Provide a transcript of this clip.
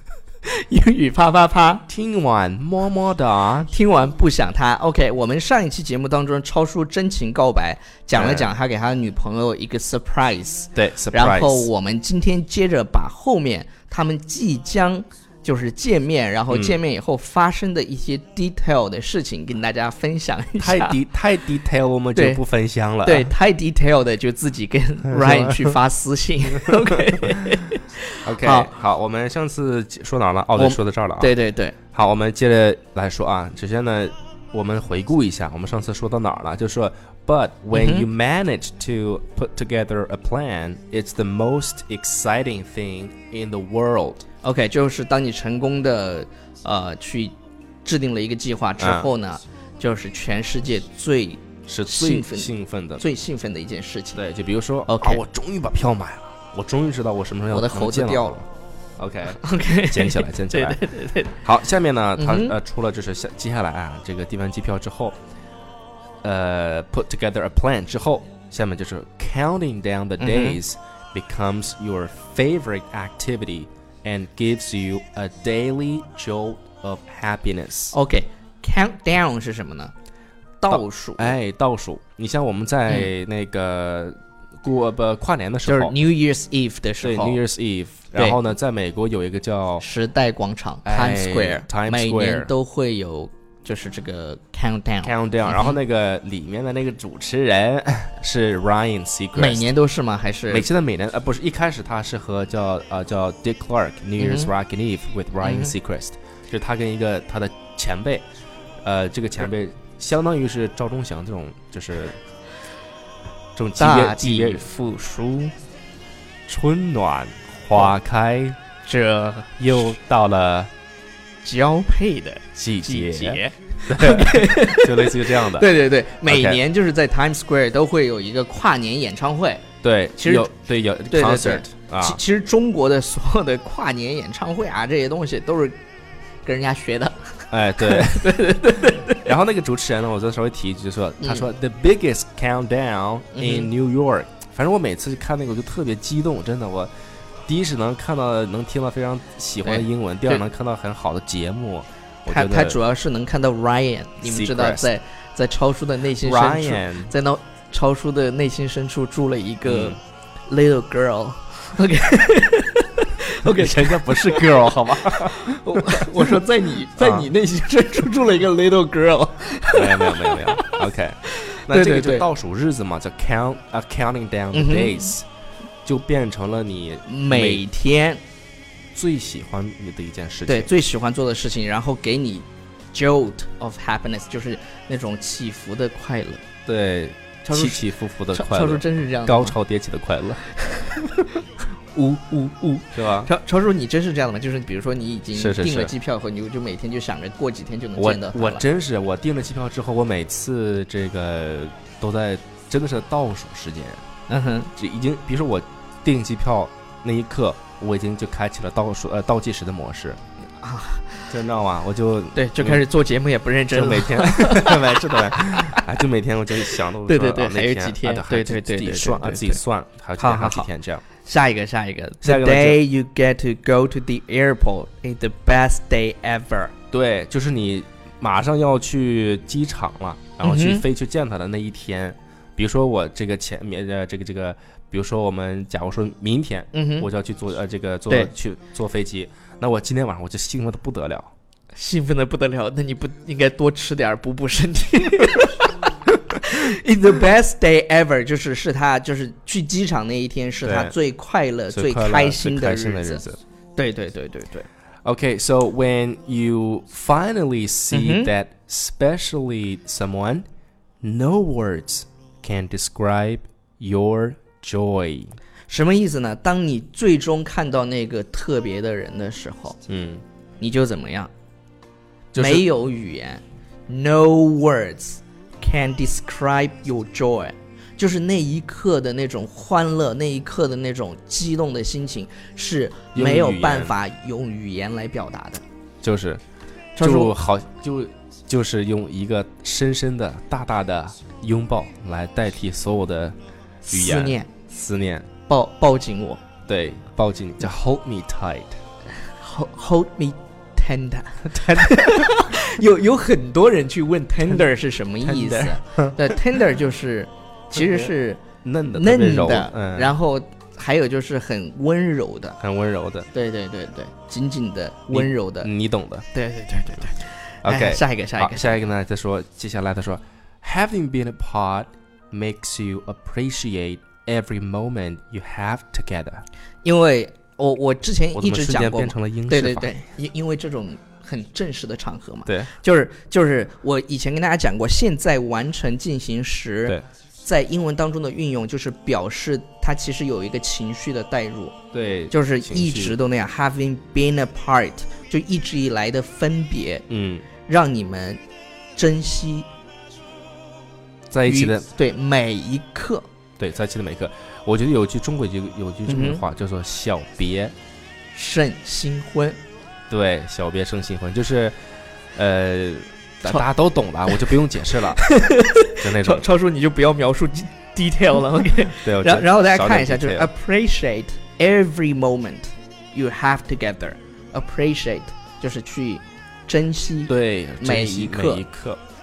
英语啪啪啪，听完么么哒。听完不想他。OK，我们上一期节目当中，超叔真情告白，讲了讲他给他的女朋友一个 surprise。对，surprise。然后我们今天接着把后面他们即将就是见面，然后见面以后发生的一些 detail 的事情、跟大家分享一下。太 d 太 detail，我们对就不分享了。对，太 detail 的就自己 跟 Ryan 去发私信。OK， ，OK，好好，我们上次说哪儿了？哦，我对，说到这儿了啊。对对对，好，我们接着来说啊。首先呢，我们回顾一下，我们上次说到哪儿了？就说，But Mm-hmm when you manage to put together a plan, it's the most exciting thing in the world. OK，就是当你成功的呃去制定了一个计划之后呢，啊就是全世界最是兴最奋兴奋的。最兴奋的一件事情。对，就比如说 OK 啊，我终于把票买了，我终于知道我什么时候要我的猴子能见掉了了。 OK， OK，捡起来，捡起来。 对对对对，好，下面呢，他嗯哼呃，除了就是下接下来啊，这个订完机票之后，呃，put together a plan 之后，下面就是 counting down the 嗯哼 days becomes your favorite activity and gives you a daily jolt of happiness。哦 OK，countdown、是什么呢？倒数，哎，倒数，你像我们在那个过不跨年的时嗯就候，是 New Year's Eve 的时对候 New Year's Eve，对然后呢，在美国有一个叫时代广场哎 Times Square，、 Times 每 Square 年都会有就是这个 countdown，, Countdown，然后那个里面的那个主持人是 Ryan Seacrest，每年都是吗？还每是现在每年呃不是一开始他是和叫呃叫 Dick Clark New Year's 嗯 Rockin' Eve with 嗯 Ryan Seacrest，、就是他跟一个他的前辈，呃这个前辈相当于是赵忠祥这种就是这种级大别级地别复苏？春暖花开，这又到了交配的季季节， 节，就类似于这 样的。对对对，每年就是在 Times Square 都会有一个跨年演唱会。对，其实有对有对 concert 啊，其其实中国的所有的跨年演唱会啊，这些东西都是跟人家学的。哎，对 对对对对。然后那个主持人呢，我再稍微提一句，就说他说、The biggest countdown 嗯 in New York、反正我每次看那个我就特别激动，真的我。第一是能看到能听到非常喜欢的对英文，第二对能看到很好的节目。我他觉他得主要是能看到 Ryan，你们知道 Seacrest 在在超叔的内心深处，嗯 Ryan 在那超叔的内心深处住了一个嗯 little girl。OK OK，人家不是 girl 好吗？我 我说在 你在你内心深处住了一个 little girl。没有没有没 有没有。OK，那对这个对就对倒数日子嘛，叫 count a counting down the 嗯哼 days，、就变成了你每天最喜欢你的一件事情。对最喜欢做的事情，然后给你 jolt of happiness，就是那种起伏的快乐。对，超起叔起伏伏的超快乐超叔，真是这样的高吗，潮迭起的快乐，嗯呜呜呜。是吧？超超叔，你真是这样的吗？就是比如说你已经是是订了是机票以后，你就每天就想着过几天就能我见到他我了真是，我订了机票之后，我每次这个都在真的是倒数时间，嗯哼，这已经，比如说我订机票那一刻，我已经就开启了倒数呃倒计时的模式啊，真的吗？我就对，就开始做节目也不认真就了每。 天，没是的，哎，就每天我就想到我对对说对啊还有那几天，啊天还对对对自对己对算啊对自己对算，还有几好天还有好几好天这样。下一个，下一个下一，The 个呢就 day you get to go to the airport is the best day ever。对，就是你马上要去机场了，然后嗯去哼飞去见他的那一天，比如说我这个前面呃这个这个，比如说我们假如说明天嗯哼，我就要去坐呃这个坐对去坐飞机，那我今天晚上我就兴奋的不得了。兴奋的不得了。那你不应该多吃点儿补补身 体？It's the best day ever，就是是他就是去机场那一天是他对最快乐、最快乐开最心开的心的子。日子。对对对对对， Okay, so when you finally see 嗯哼 that specially someone, no words can describe your joy. 什么意思呢？当你最终看到那个特别的人的时候，嗯，你就怎么样？就是没有语言，no words can describe your joy，就是那一刻的那种欢乐，那一刻的那种激动的心情是没有办法用语言来表达的。就是，他说就好就就是用一个深深的、大大的拥抱来代替所有的语言思念思念，抱抱紧我对，抱紧你，叫 hold me tight。 ，hold hold me tender。有有很多人去问 tender 是什么意 思？对，tender 就是其实是嫩的，特别嫩柔的，嗯，然后还有就是很温柔的。很温柔的，对对对对，紧紧的、温柔的。你懂的。对对对对对。哎 OK，下一个，下一好个，下一个呢？他说，接下来他说，Having been apart makes you appreciate every moment you have together。因为我我之前我怎哎一么直瞬讲间过嘛变，成了英式对对法对，因因为这种很正式的场合嘛，对就是就是我以前跟大家讲过，现在完成进行时对，在英文当中的运用就是表示它其实有一个情绪的代入，对，就是情一绪直都那样，having been apart，就一直以来的分别，嗯，让你们珍惜在一起的与对每一刻，对，在一起的每一刻，我觉得有句中国有句有句中嗯国哼话叫做“小别胜新婚。”，对，“小别胜新婚”，就是，呃，大操大家都懂了，我就不用解释 了，就那超种。超叔，你就不要描述 detail 了，OK？对， 我觉然后然后得大家少看点一下，就是 detail appreciate every moment you have together。appreciate 就是去珍惜，对每珍惜一刻每一刻，